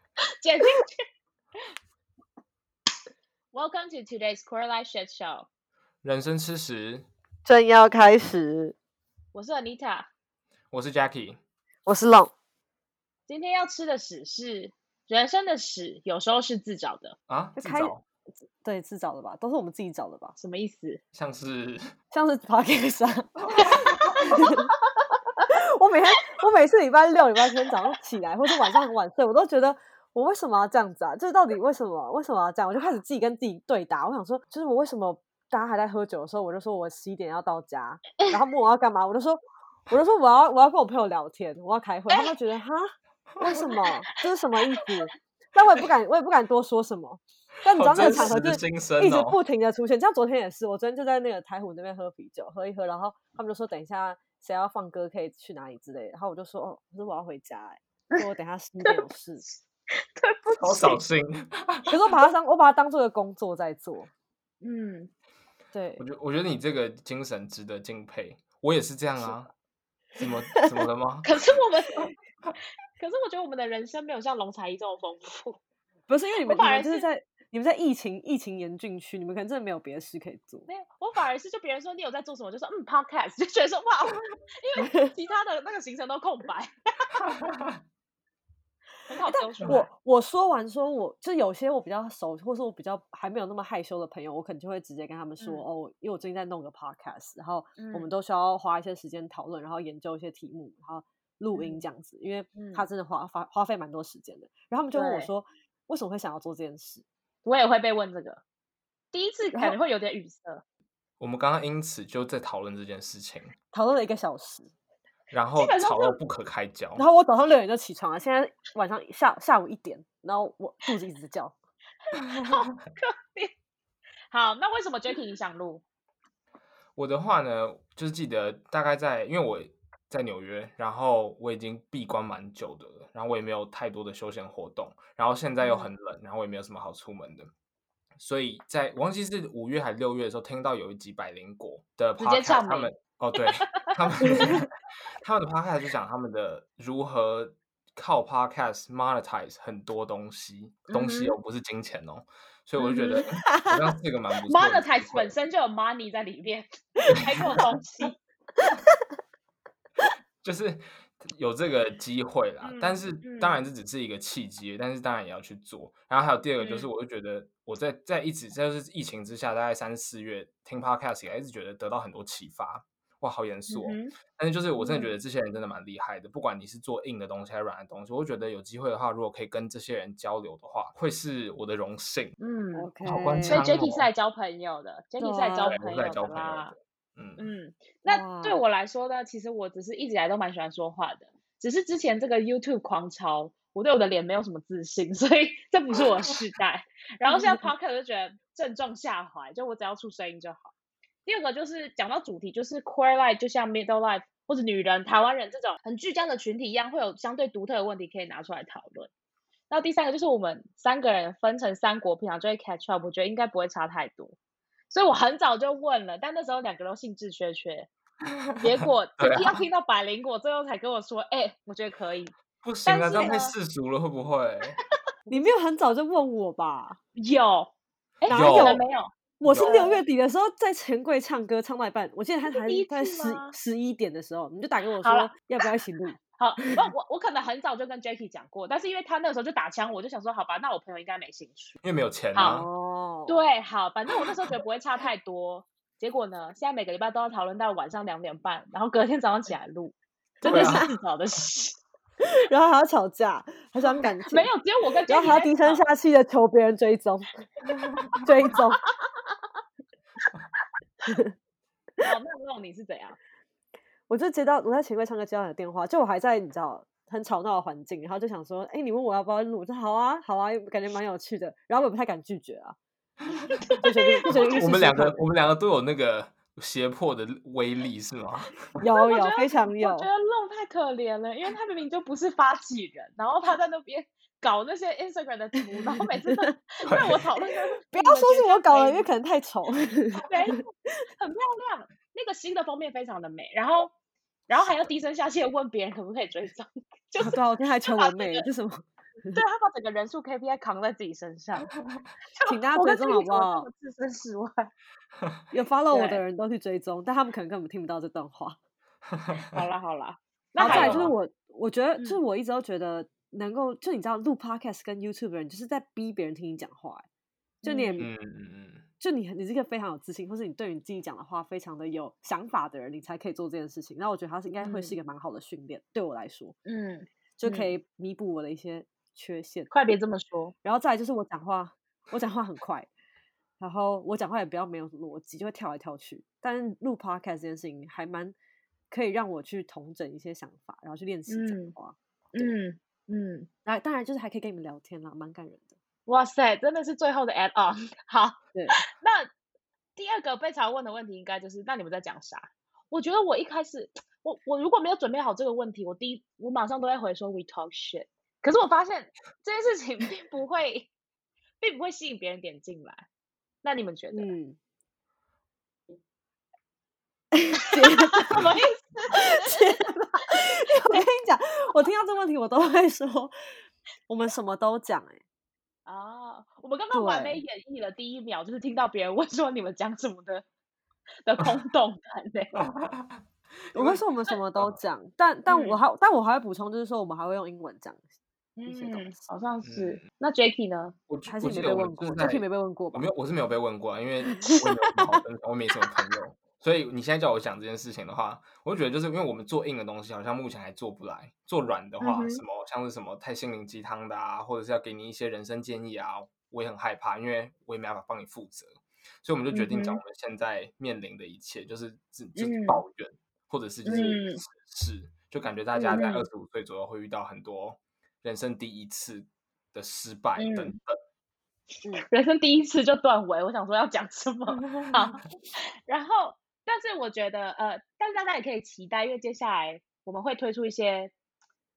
剪进去。Welcome to today's Coraline Shit Show。人生吃屎，正要开始，我是 Anita，我是 Jackie。我是龙，今天要吃的屎是人生的屎，有时候是自找的，啊，就自开找，对，自找的吧，都是我们自己找的吧，什么意思？像 是像是 p o d c a s 啊。我每天，我每次礼拜六、礼拜天早上起来，或者晚上很晚睡，我都觉得我为什么要这样子啊？这到底为什么？为什么要这样？我就开始自己跟自己对答。我想说，就是我为什么大家还在喝酒的时候，我就说我十一点要到家，然后他们问我要干嘛，我就说，我就说我要我要跟我朋友聊天，我要开会。他们觉得哈，为什么？这是什么意思？但我也不敢，我也不敢多说什么。但你知道好那个真场合实就的是心声一直哦。不停的出现。像昨天也是，我昨天就在那个台虎那边喝啤酒，喝一喝，然后他们就说等一下谁要放歌可以去哪里之类的，然后我就说哦，可是我要回家哎、欸，说我等一下十一点有 事，对不好扫兴，可是我把它当我把它当做一个工作在做，嗯，？对我，觉我觉得你这个精神值得敬佩，我也是这样啊。怎 么怎么了吗可是我们，可是我觉得我们的人生没有像龙才一这么丰富。不是因为你我们你反而们就是是在你们在疫情疫情严峻区，你们可能真的没有别的事可以做。没有，我反而是就别人说你有在做什么，我就说嗯 podcast，就觉得说哇，因为其他的那个行程都空白，很好搜寻。我我说完说我，就有些我比较熟，或是我比较还没有那么害羞的朋友，我可能就会直接跟他们说、嗯哦，因为我最近在弄个 podcast，然后我们嗯都需要花一些时间讨论，然后研究一些题目，然后录音这样子，因为他嗯真的花花花费蛮多时间的。然后他们就问我对说，为什么会想要做这件事？我也会被问这个，第一次然感后觉会有点语塞。我们刚刚因此就在讨论这件事情，讨论了一个小时，然后本上吵到就不可开交。然后我早上六点就起床了，现在晚上下下午一点，然后我肚子一直叫。好，那为什么 Jacky 你想录？我的话呢，就是记得大概在，因为我在纽约，然后我已经闭关蛮久的了，然后我也没有太多的休闲活动，然后现在又嗯很冷，然后我也没有什么好出门的，所以在我忘记是五月还是六月的时候，听到有一集百灵果的直接 podcast，呛他你们哦对，他 们他们的 podcast 就讲他们的如何靠 podcast monetize 很多东西，东嗯西哦不是金钱哦，所以我就觉得、嗯好像是一个蛮不错的机 monetize 会本身就有 money 在里 面，还给我东西。就是有这个机会啦。但嗯是嗯当然这只是一个契机，但是当然也要去做。然后还有第二个就是，嗯我就觉得我在在一直在就是疫情之下，大概三四月听 podcast 以来，一直觉得得到很多启发。哇，好严肃哦！嗯哼但是就是我真的觉嗯得这些人真的蛮厉害的，不管你是做硬的东西还是软的东西，我就觉得有机会的话，如果可以跟这些人交流的话，会是我的荣幸。嗯， OK，好关所枪以 Jacky 是哦来交朋友的，Jacky 是来交对，我朋是来友交的朋友啦的。。嗯，嗯，那对哇我来说呢，其实我只是一直以来都蛮喜欢说话的，只是之前这个 YouTube 狂潮，我对我的脸没有什么自信， 所以这不是我的世代。然后现在 Podcast 就觉得正中下怀，就我只要出声音就好。第二个就是讲到主题，就是 queer life，就像 middle life 或者女人、台湾人这种很巨僵的群体一样，会有相对独特的问题可以拿出来讨论。那第三个就是我们三个人分成三国，平常就会 catch up，我觉得应该不会差太多。所以我很早就问了，但那时候两个都兴致缺缺，结果 对啊一定要听到百灵果最后才跟我说，哎、我觉得可以，不行啊，但这样是太呢世俗了，会不会？你没有很早就问我吧？有，哎、哪可能有没有，我是有六月底的时候在钱柜唱歌，唱到一半，我记得他是还第一在次十吗十一点的时候，你就打给我好了说要不要一起录。好，不，我我可能很早就跟 Jacky 讲过，但是因为他那个时候就打枪，我就想说，好吧，那我朋友应该没兴趣。因为没有钱好啊。哦，对，好，反正我那时候觉得不会差太多。结果呢，现在每个礼拜都要讨论到晚上两点半，然后隔天早上起来录，真对的啊是自找的事。然后还要吵架，还伤感情，没有，只有我跟 Jacky 然后还要在低声吵下气的求别人追 踪，追踪。哦那那种你是怎样？我就接到我在前柜唱歌接到你的电话，就我还在你知道很吵闹的环境，然后就想说，哎、你问我要不要录，我说好啊，好啊，感觉蛮有趣的，然后我也不太敢拒绝啊，就觉得就觉得我们两个，我们两个都有那个胁迫的威力，是吗？有我觉有得非常有我觉，得露太可怜了，因为他明明就不是发起人，然后他在那边搞那些 Instagram 的图，然后每 次都让我讨论说，不要说是我搞的，因因为为可能太丑。没有，很漂亮，那个新的封面非常的美。然后然后还要低声下气的问别人可不可以追 踪，就啊是对啊，我今天还全把文这美，这什么？对啊他把整个人数 KPI 扛在自己身上， 就请大家我追跟踪自己好怎么不这好么置身事外。 有 follow 我的对人都去追踪，但他们可能根本听不到这段话。好啦好 啦，那然后还再有来就是吗我，我觉得就是嗯我一直都觉得能够，就你知道录 podcast 跟 YouTube 的人就是在逼别人听你讲话、欸，就你也、嗯嗯 嗯嗯，就你你是一个非常有自信，或是你对你自己讲的话非常的有想法的人，你才可以做这件事情。那我觉得它是应该会是一个蛮好的训练，对我来说嗯，就可嗯以弥补我的一些缺陷。快别这么说，然后再来就是我讲话，我讲话很快，然后我讲话也比较没有逻辑，就会跳来跳去。但是录 podcast 这件事情还蛮可以让我去统整一些想法，然后去练习讲嗯话。嗯嗯，那、当然就是还可以跟你们聊天啦，蛮感人的。哇塞，真的是最后的 add on。好， 对，那第二个被常问的问题应该就是，那你们在讲啥？我觉得我一开始，我我如果没有准备好这个问题，我第一我马上都会回说 we talk shit。可是我发 现这件事情并不会，并不会吸引别人点进来。那你们觉得、 嗯，什 么意思？我跟你讲，我听到这个问题，我都会说，我们什么都讲、欸，啊、我们刚刚完美对演绎了第一秒，就是听到别人问说你们讲什么的 的空 洞感呢、我会说我们什么都讲，但但我嗯还但我还会补充，就是说我们还会用英文讲一些东嗯西，。好像是。嗯那 Jacky 呢？我记还是我你记没得被我问们就过是在，Jacky 没被问过我吧没？有，我是没有被问过啊，因为我也没有什么好分享我没什么朋 友，所以你现在叫我讲这件事情的话，我就觉得就是因为我们做硬的东西好像目前还做不来，做软的嗯话，哼什么像是什么太心灵鸡汤的啊，或者是要给你一些人生建议啊，我也很害怕，因为我也没办法帮你负责，所以我们就决定讲嗯我们现在面临的一切，就是只就是嗯抱怨，或者是就是嗯是、就感觉大家在嗯嗯二十五岁左右会遇到很多人生第一次的失败等等。嗯人生第一次就断尾，我想说要讲什么 好，然后但是我觉得呃，但是大家也可以期待，因为接下来我们会推出一些